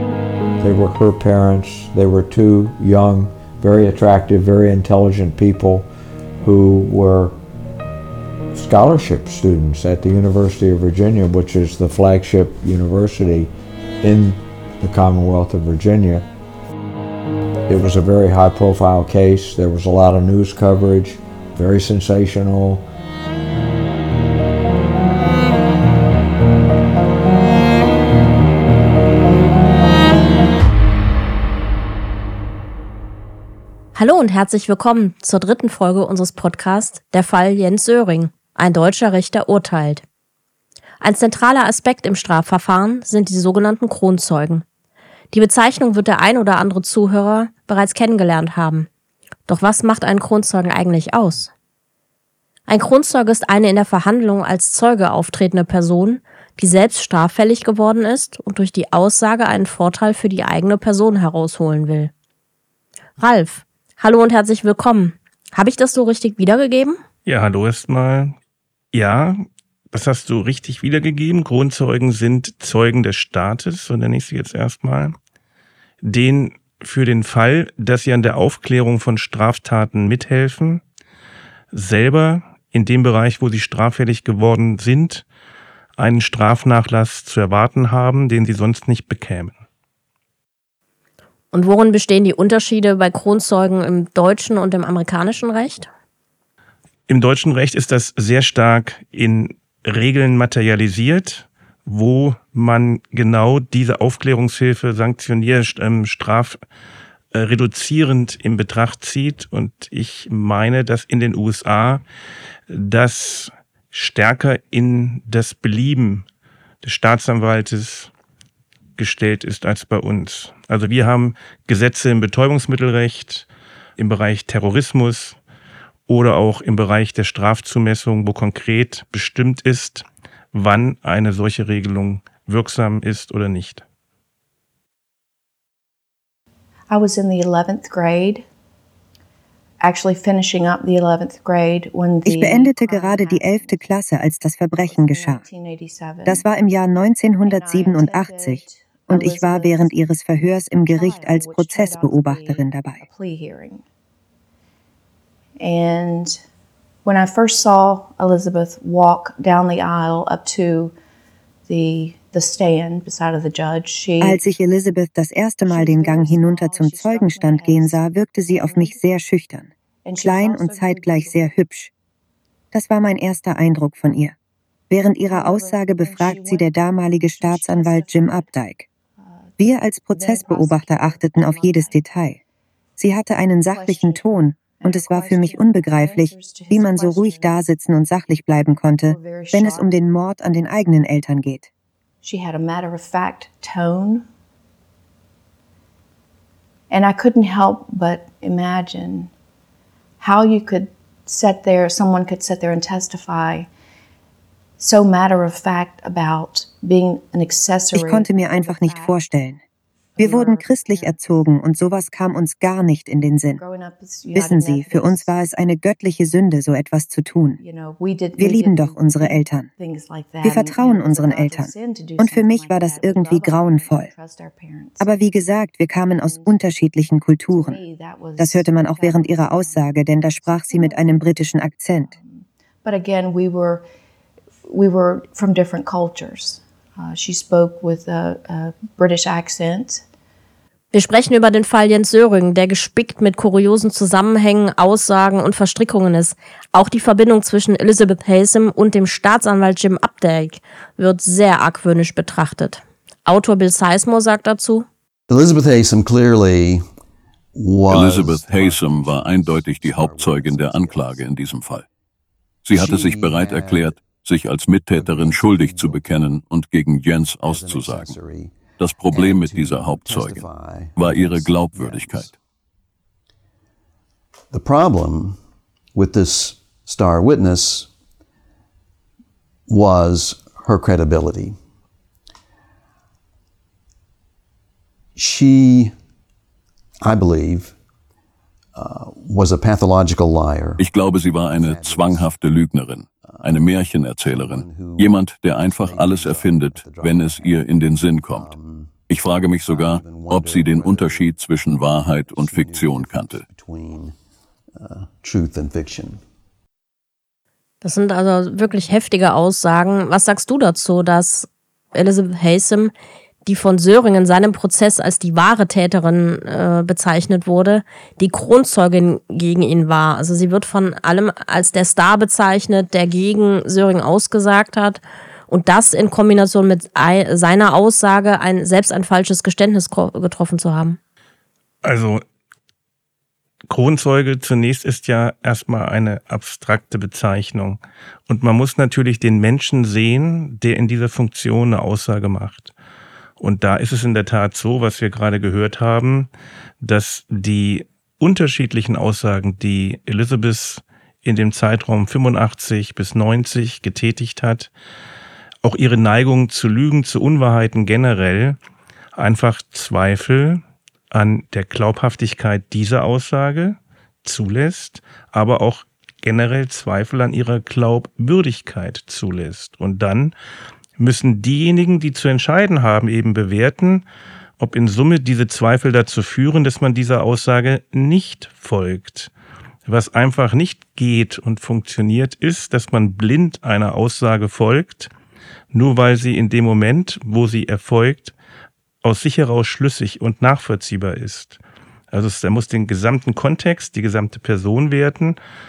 were her parents. They were two young, very attractive, very intelligent people who were scholarship students at the University of Virginia, which is the flagship university in the Commonwealth of Virginia. It was a very high profile case. There was a lot of news coverage, very sensational. Hallo und herzlich willkommen zur dritten Folge unseres Podcasts Der Fall Jens Söring. Ein deutscher Richter urteilt. Ein zentraler Aspekt im Strafverfahren sind die sogenannten Kronzeugen. Die Bezeichnung wird der ein oder andere Zuhörer bereits kennengelernt haben. Doch was macht einen Kronzeugen eigentlich aus? Ein Kronzeuge ist eine in der Verhandlung als Zeuge auftretende Person, die selbst straffällig geworden ist und durch die Aussage einen Vorteil für die eigene Person herausholen will. Ralf, Hallo und herzlich willkommen. Habe ich das so richtig wiedergegeben? Ja, hallo erstmal. Ja, das hast du richtig wiedergegeben. Kronzeugen sind Zeugen des Staates, so nenne ich sie jetzt erstmal. Den für den Fall, dass sie an der Aufklärung von Straftaten mithelfen, selber in dem Bereich, wo sie straffällig geworden sind, einen Strafnachlass zu erwarten haben, den sie sonst nicht bekämen. Und worin bestehen die Unterschiede bei Kronzeugen im deutschen und im amerikanischen Recht? Im deutschen Recht ist das sehr stark in Regeln materialisiert, wo man genau diese Aufklärungshilfe sanktioniert, ähm, straf äh, in Betracht zieht. Und ich meine, dass in den USA das stärker in das Belieben des Staatsanwaltes gestellt ist als bei uns. Also wir haben Gesetze im Betäubungsmittelrecht, im Bereich Terrorismus oder auch im Bereich der Strafzumessung, wo konkret bestimmt ist, wann eine solche Regelung wirksam ist oder nicht. I was in the 11th grade. Ich beendete gerade die 11. Klasse, als das Verbrechen geschah. Das war im Jahr 1987 und ich war während ihres Verhörs im Gericht als Prozessbeobachterin dabei. And when I first saw Elizabeth walk down the aisle up to the als ich Elizabeth das erste Mal den Gang hinunter zum Zeugenstand gehen sah, wirkte sie auf mich sehr schüchtern, klein also und zeitgleich sehr hübsch. Das war mein erster Eindruck von ihr. Während ihrer Aussage befragt sie der damalige Staatsanwalt Jim Updike. Wir als Prozessbeobachter achteten auf jedes Detail. Sie hatte einen sachlichen Ton und es war für mich unbegreiflich, wie man so ruhig dasitzen und sachlich bleiben konnte, wenn es um den Mord an den eigenen Eltern geht. She had a matter of fact tone. And I couldn't help but imagine how you could sit there, someone could sit there and testify Ich konnte mir einfach nicht vorstellen. Wir wurden christlich erzogen und sowas kam uns gar nicht in den Sinn. Wissen Sie, für uns war es eine göttliche Sünde, so etwas zu tun. Wir lieben doch unsere Eltern. Wir vertrauen unseren Eltern. Und für mich war das irgendwie grauenvoll. Aber wie gesagt, wir kamen aus unterschiedlichen Kulturen. Das hörte man auch während ihrer Aussage, denn da sprach sie mit einem britischen Akzent. But again, we were we were from different cultures. Uh, she spoke with a, a British accent. Wir sprechen über den Fall Jens Söring, der gespickt mit kuriosen Zusammenhängen, Aussagen und Verstrickungen ist. Auch die Verbindung zwischen Elizabeth Haysom und dem Staatsanwalt Jim Updike wird sehr argwöhnisch betrachtet. Autor Bill Sizemore sagt dazu: Elizabeth Haysom clearly Elizabeth Haysom war eindeutig die Hauptzeugin der Anklage in diesem Fall. Sie hatte sich bereit erklärt, sich als Mittäterin schuldig zu bekennen und gegen Jens auszusagen. Das Problem mit dieser Hauptzeugin war ihre Glaubwürdigkeit. The problem with this star witness was her credibility. She, I believe, uh, was a pathological liar. Ich glaube, sie war eine zwanghafte Lügnerin. Eine Märchenerzählerin, jemand, der einfach alles erfindet, wenn es ihr in den Sinn kommt. Ich frage mich sogar, ob sie den Unterschied zwischen Wahrheit und Fiktion kannte. Das sind also wirklich heftige Aussagen. Was sagst du dazu, dass Elizabeth Haysom, die von Söring in seinem Prozess als die wahre Täterin äh, bezeichnet wurde, die Kronzeugin gegen ihn war? Also sie wird von allem als der Star bezeichnet, der gegen Söring ausgesagt hat. Und das in Kombination mit seiner Aussage, ein, selbst ein falsches Geständnis getroffen zu haben. Also Kronzeuge zunächst ist ja erstmal eine abstrakte Bezeichnung. Und man muss natürlich den Menschen sehen, der in dieser Funktion eine Aussage macht. Und da ist es in der Tat so, was wir gerade gehört haben, dass die unterschiedlichen Aussagen, die Elizabeth in dem Zeitraum 85 bis 90 getätigt hat, auch ihre Neigung zu Lügen, zu Unwahrheiten generell, einfach Zweifel an der Glaubhaftigkeit dieser Aussage zulässt, aber auch generell Zweifel an ihrer Glaubwürdigkeit zulässt. Und dann müssen diejenigen, die zu entscheiden haben, eben bewerten, ob in Summe diese Zweifel dazu führen, dass man dieser Aussage nicht folgt. Was einfach nicht geht und funktioniert, ist, dass man blind einer Aussage folgt, nur weil sie in dem Moment, wo sie erfolgt, aus sich heraus schlüssig und nachvollziehbar ist. Also er muss den gesamten Kontext, die gesamte Person werten.